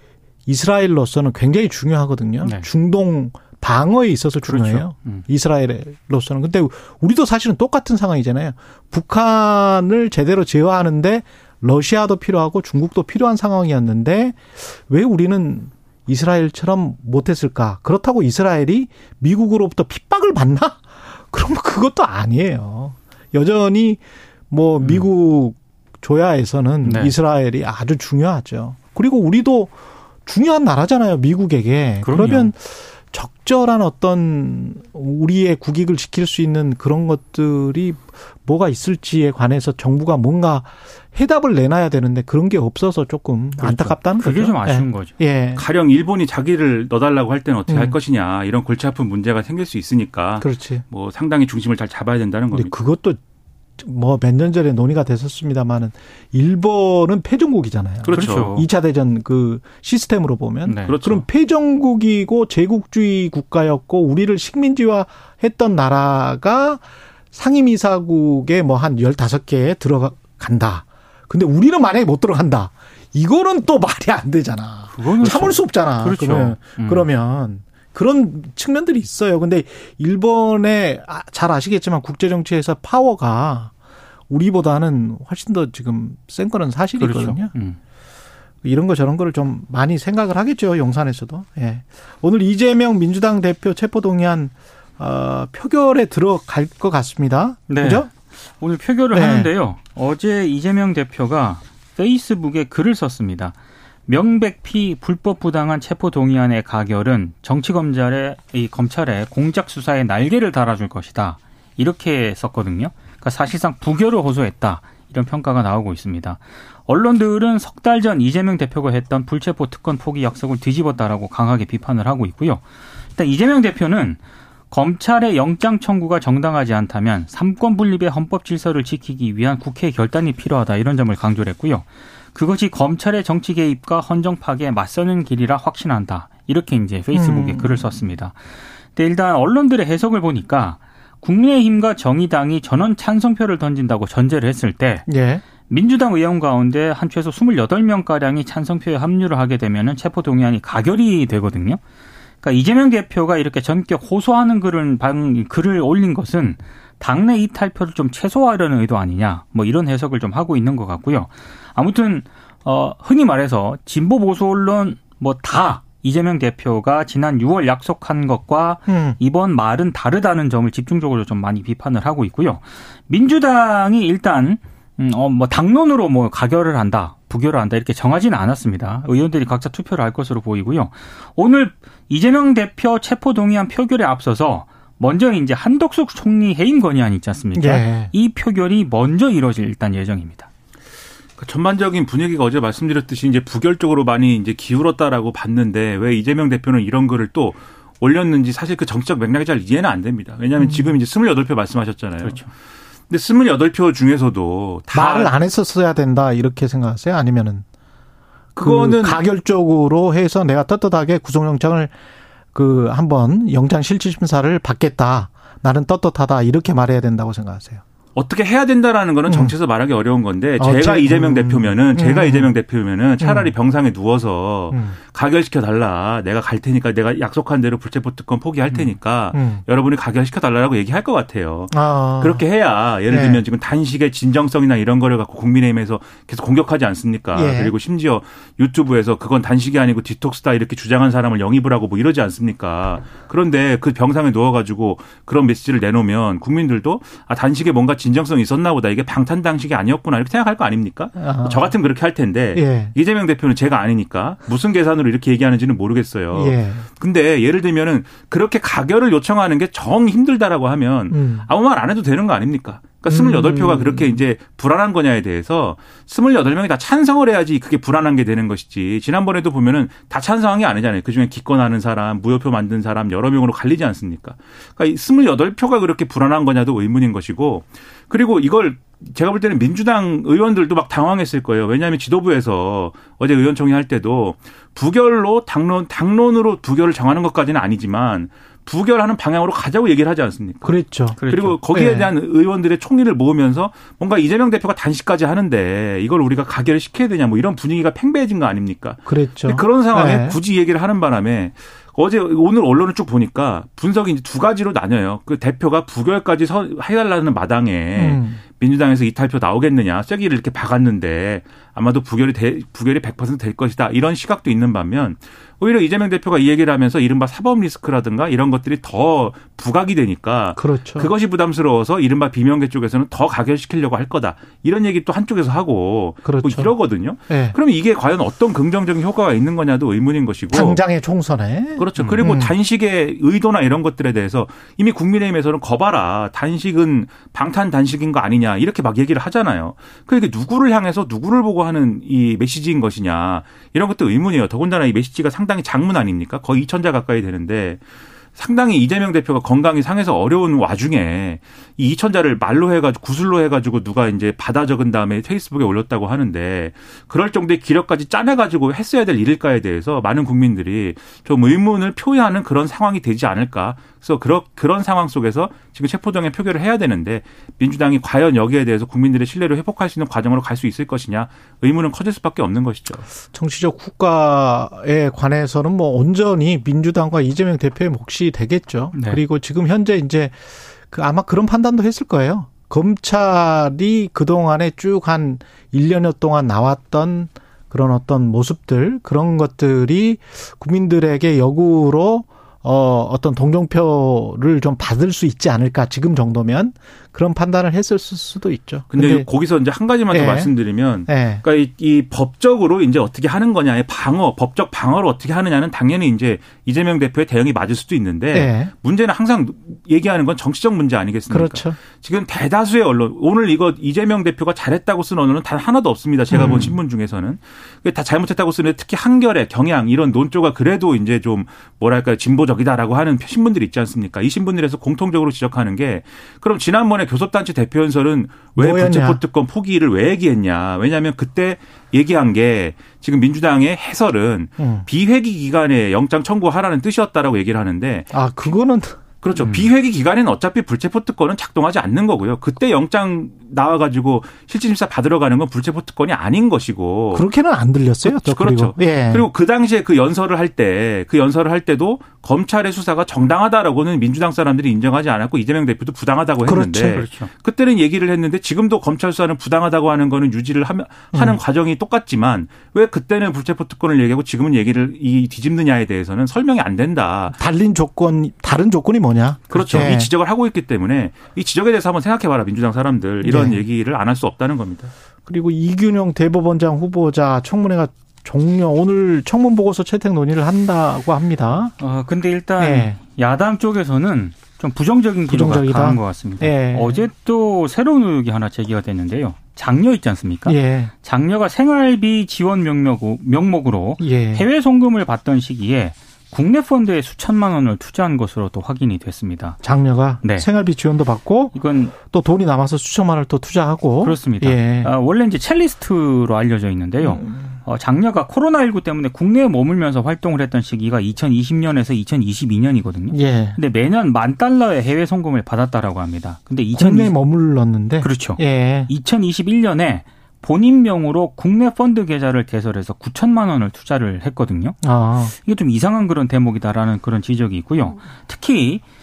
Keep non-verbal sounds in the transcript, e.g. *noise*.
이스라엘로서는 굉장히 중요하거든요. 네. 중동 방어에 있어서 중요해요. 그렇죠. 음. 이스라엘로서는. 근데 우리도 사실은 똑같은 상황이잖아요. 북한을 제대로 제어하는데 러시아도 필요하고 중국도 필요한 상황이었는데 왜 우리는 이스라엘처럼 못했을까? 그렇다고 이스라엘이 미국으로부터 핍박을 받나? *laughs* 그럼 그것도 아니에요. 여전히 뭐 미국 조야에서는 네. 이스라엘이 아주 중요하죠. 그리고 우리도 중요한 나라잖아요. 미국에게. 그럼요. 그러면 적절한 어떤 우리의 국익을 지킬 수 있는 그런 것들이 뭐가 있을지에 관해서 정부가 뭔가 해답을 내놔야 되는데 그런 게 없어서 조금 그렇죠. 안타깝다는 그게 거죠. 좀 아쉬운 거죠. 예. 예. 가령 일본이 자기를 넣어달라고 할 때는 어떻게 음. 할 것이냐 이런 골치 아픈 문제가 생길 수 있으니까 그렇지. 뭐 상당히 중심을 잘 잡아야 된다는 겁니다. 그것도 뭐 몇 년 전에 논의가 됐었습니다만은 일본은 패전국이잖아요. 그렇죠. 2차 대전 그 시스템으로 보면 네. 그렇죠. 그럼 패전국이고 제국주의 국가였고 우리를 식민지화 했던 나라가 상임이사국에 뭐한 15개에 들어간다. 근데 우리는 만약에 못 들어간다. 이거는 또 말이 안 되잖아. 그거는 참을 수 없잖아. 그렇죠. 그러면, 음. 그러면 그런 측면들이 있어요. 근데 일본의 아, 잘 아시겠지만 국제 정치에서 파워가 우리보다는 훨씬 더 지금 센 거는 사실이거든요. 그렇죠. 음. 이런 거 저런 거를 좀 많이 생각을 하겠죠. 용산에서도. 예. 오늘 이재명 민주당 대표 체포동의안 어, 표결에 들어갈 것 같습니다. 네. 그죠? 오늘 표결을 네. 하는데요. 어제 이재명 대표가 페이스북에 글을 썼습니다. 명백히 불법 부당한 체포 동의안의 가결은 정치 검찰의 이 검찰의 공작 수사에 날개를 달아줄 것이다. 이렇게 썼거든요. 그러니까 사실상 부결을 호소했다. 이런 평가가 나오고 있습니다. 언론들은 석 달 전 이재명 대표가 했던 불체포 특권 포기 약속을 뒤집었다라고 강하게 비판을 하고 있고요. 일단 이재명 대표는 검찰의 영장 청구가 정당하지 않다면 삼권 분립의 헌법 질서를 지키기 위한 국회의 결단이 필요하다 이런 점을 강조를 했고요. 그것이 검찰의 정치 개입과 헌정 파괴에 맞서는 길이라 확신한다. 이렇게 이제 페이스북에 음. 글을 썼습니다. 근데 일단 언론들의 해석을 보니까 국민의힘과 정의당이 전원 찬성표를 던진다고 전제를 했을 때 예. 민주당 의원 가운데 한 최소 28명가량이 찬성표에 합류를 하게 되면은 체포동의안이 가결이 되거든요. 그러니까 이재명 대표가 이렇게 전격 호소하는 글을, 방- 글을 올린 것은 당내 이탈표를 좀 최소화하려는 의도 아니냐, 뭐 이런 해석을 좀 하고 있는 것 같고요. 아무튼, 어, 흔히 말해서 진보 보수 언론 뭐다 이재명 대표가 지난 6월 약속한 것과 음. 이번 말은 다르다는 점을 집중적으로 좀 많이 비판을 하고 있고요. 민주당이 일단 음, 어, 뭐 당론으로 뭐 가결을 한다, 부결을 한다 이렇게 정하지는 않았습니다. 의원들이 각자 투표를 할 것으로 보이고요. 오늘 이재명 대표 체포 동의안 표결에 앞서서 먼저 이제 한덕숙 총리 해임 건의안 있지 않습니까? 예. 이 표결이 먼저 이뤄질 일단 예정입니다. 그 전반적인 분위기가 어제 말씀드렸듯이 이제 부결 쪽으로 많이 이제 기울었다라고 봤는데 왜 이재명 대표는 이런 글을 또 올렸는지 사실 그 정치적 맥락이 잘 이해는 안 됩니다. 왜냐하면 지금 이제 28표 말씀하셨잖아요. 그렇죠. 근데 28표 중에서도 다 말을 안 했었어야 된다 이렇게 생각하세요? 아니면은 그거는 그 가결적으로 해서 내가 떳떳하게 구속영장을 그 한번 영장 실질 심사를 받겠다. 나는 떳떳하다 이렇게 말해야 된다고 생각하세요. 어떻게 해야 된다라는 거는 정치에서 말하기 어려운 건데 어, 제가 제- 이재명 음. 대표면은 제가 음. 이재명 대표면은 차라리 병상에 누워서 음. 가결시켜 달라. 내가 갈 테니까 내가 약속한 대로 불체포 특권 포기할 테니까 음. 여러분이 가결시켜 달라고 얘기할 것 같아요. 아. 그렇게 해야 예를 네. 들면 지금 단식의 진정성이나 이런 거를 갖고 국민의힘에서 계속 공격하지 않습니까? 예. 그리고 심지어 유튜브에서 그건 단식이 아니고 디톡스다 이렇게 주장한 사람을 영입을 하고 뭐 이러지 않습니까? 그런데 그 병상에 누워가지고 그런 메시지를 내놓으면 국민들도 아 단식에 뭔가 진정성이 있었나 보다 이게 방탄 단식이 아니었구나 이렇게 생각할 거 아닙니까? 아하. 저 같으면 그렇게 할 텐데 예. 이재명 대표는 제가 아니니까 무슨 계산으로 이렇게 얘기하는지는 모르겠어요. 예. 근데 예를 들면은 그렇게 가결을 요청하는 게 정 힘들다라고 하면 음. 아무 말 안 해도 되는 거 아닙니까? 그러니까 28표가 음. 그렇게 이제 불안한 거냐에 대해서 28명이 다 찬성을 해야지 그게 불안한 게 되는 것이지. 지난번에도 보면은 다 찬성한 게 아니잖아요. 그중에 기권하는 사람, 무효표 만든 사람 여러 명으로 갈리지 않습니까? 그러니까 이 28표가 그렇게 불안한 거냐도 의문인 것이고 그리고 이걸 제가 볼 때는 민주당 의원들도 막 당황했을 거예요. 왜냐하면 지도부에서 어제 의원총회 할 때도 부결로 당론 당론으로 부결을 정하는 것까지는 아니지만 부결하는 방향으로 가자고 얘기를 하지 않습니까? 그랬죠. 그렇죠. 그리고 거기에 네. 대한 의원들의 총리를 모으면서 뭔가 이재명 대표가 단식까지 하는데 이걸 우리가 가결을 시켜야 되냐 뭐 이런 분위기가 팽배해진 거 아닙니까? 근데 그런 상황에 네. 굳이 얘기를 하는 바람에 어제 오늘 언론을 쭉 보니까 분석이 이제 두 가지로 나뉘어요. 그 대표가 부결까지 서, 해달라는 마당에 음. 민주당에서 이탈표 나오겠느냐 쐐기를 이렇게 박았는데 아마도 부결이 돼, 부결이 100%될 것이다 이런 시각도 있는 반면 오히려 이재명 대표가 이 얘기를 하면서 이른바 사법 리스크라든가 이런 것들이 더 부각이 되니까 그렇죠. 그것이 부담스러워서 이른바 비명계 쪽에서는 더 가결시키려고 할 거다 이런 얘기 또 한쪽에서 하고 그렇죠. 뭐 이러거든요. 예. 그럼 이게 과연 어떤 긍정적인 효과가 있는 거냐도 의문인 것이고 당장의 총선에 그렇죠. 그리고 음. 단식의 의도나 이런 것들에 대해서 이미 국민의힘에서는 거봐라. 단식은 방탄 단식인 거 아니냐. 이렇게 막 얘기를 하잖아요. 그러니까 누구를 향해서 누구를 보고 하는 이 메시지인 것이냐. 이런 것도 의문이에요. 더군다나 이 메시지가 상당히 장문 아닙니까? 거의 2천자 가까이 되는데 상당히 이재명 대표가 건강이 상해서 어려운 와중에 이 이천자를 말로 해가지고 구슬로 해가지고 누가 이제 받아 적은 다음에 페이스북에 올렸다고 하는데 그럴 정도의 기력까지 짜내가지고 했어야 될 일일까에 대해서 많은 국민들이 좀 의문을 표현하는 그런 상황이 되지 않을까. 그래서 그런 그런 상황 속에서 지금 체포동의 표결을 해야 되는데 민주당이 과연 여기에 대해서 국민들의 신뢰를 회복할 수 있는 과정으로 갈 수 있을 것이냐 의문은 커질 수밖에 없는 것이죠. 정치적 국가에 관해서는 뭐 온전히 민주당과 이재명 대표의 몫이 되겠죠. 네. 그리고 지금 현재 이제 그 아마 그런 판단도 했을 거예요. 검찰이 그동안에 쭉 한 1년여 동안 나왔던 그런 어떤 모습들, 그런 것들이 국민들에게 역으로 어, 어떤 동정표를 좀 받을 수 있지 않을까, 지금 정도면. 그런 판단을 했을 수도 있죠. 근데, 거기서 이제 한 가지만 더 예. 말씀드리면 예. 그러니까 이, 이 법적으로 이제 어떻게 하는 거냐의 방어, 법적 방어를 어떻게 하느냐는 당연히 이제 이재명 대표의 대응이 맞을 수도 있는데 예. 문제는 항상 얘기하는 건 정치적 문제 아니겠습니까? 그렇죠. 지금 대다수의 언론 오늘 이거 이재명 대표가 잘했다고 쓴 언론은 단 하나도 없습니다. 제가 음. 본 신문 중에서는 다 잘못했다고 쓰는데 특히 한겨레, 경향 이런 논조가 그래도 이제 좀 뭐랄까 진보적이다라고 하는 신문들이 있지 않습니까? 이 신문들에서 공통적으로 지적하는 게 그럼 지난번에 교섭단체 대표 연설은 왜 뭐였냐? 불체포 특권 포기를 왜 얘기했냐? 왜냐하면 그때 얘기한 게 지금 민주당의 해설은 음. 비회기 기간에 영장 청구하라는 뜻이었다라고 얘기를 하는데 아, 그거는 그렇죠. 음. 비회기 기간에는 어차피 불체포 특권은 작동하지 않는 거고요. 그때 영장 나와가지고 실질 심사 받으러 가는 건 불체포 특권이 아닌 것이고. 그렇게는 안 들렸어요. 또 그렇죠. 그리고. 예. 그리고 그 당시에 그 연설을 할 때, 그 연설을 할 때도 검찰의 수사가 정당하다라고는 민주당 사람들이 인정하지 않았고 이재명 대표도 부당하다고 했는데. 그렇죠. 그렇죠. 그때는 얘기를 했는데 지금도 검찰 수사는 부당하다고 하는 거는 유지를 하면, 하는 음. 과정이 똑같지만 왜 그때는 불체포 특권을 얘기하고 지금은 얘기를 이 뒤집느냐에 대해서는 설명이 안 된다. 달린 조건, 다른 조건이 뭐냐? 그렇죠. 예. 이 지적을 하고 있기 때문에 이 지적에 대해서 한번 생각해 봐라 민주당 사람들 이런 네. 얘기를 안 할 수 없다는 겁니다. 그리고 이균영 대법원장 후보자 청문회가 종료 오늘 청문 보고서 채택 논의를 한다고 합니다. 어, 근데 일단 예. 야당 쪽에서는 좀 부정적인 기류가 부정적이다. 강한 것 같습니다. 예. 어제 또 새로운 의혹이 하나 제기가 됐는데요. 장녀 있지 않습니까? 예. 장녀가 생활비 지원 명목, 명목으로 예. 해외 송금을 받던 시기에 국내 펀드에 수천만 원을 투자한 것으로 또 확인이 됐습니다. 장녀가 네. 생활비 지원도 받고 이건 또 돈이 남아서 수천만 원을 또 투자하고 그렇습니다. 예. 아, 원래 이제 첼리스트로 알려져 있는데요. 어, 장녀가 코로나19 때문에 국내에 머물면서 활동을 했던 시기가 2020년에서 2022년이거든요. 예. 근데 매년 만 달러의 해외 송금을 받았다라고 합니다. 근데 국내에 2020, 머물렀는데 그렇죠. 예. 2021년에 본인 명으로 국내 펀드 계좌를 개설해서 9천만 원을 투자를 했거든요. 아. 이게 좀 이상한 그런 대목이다라는 그런 지적이 있고요. 특히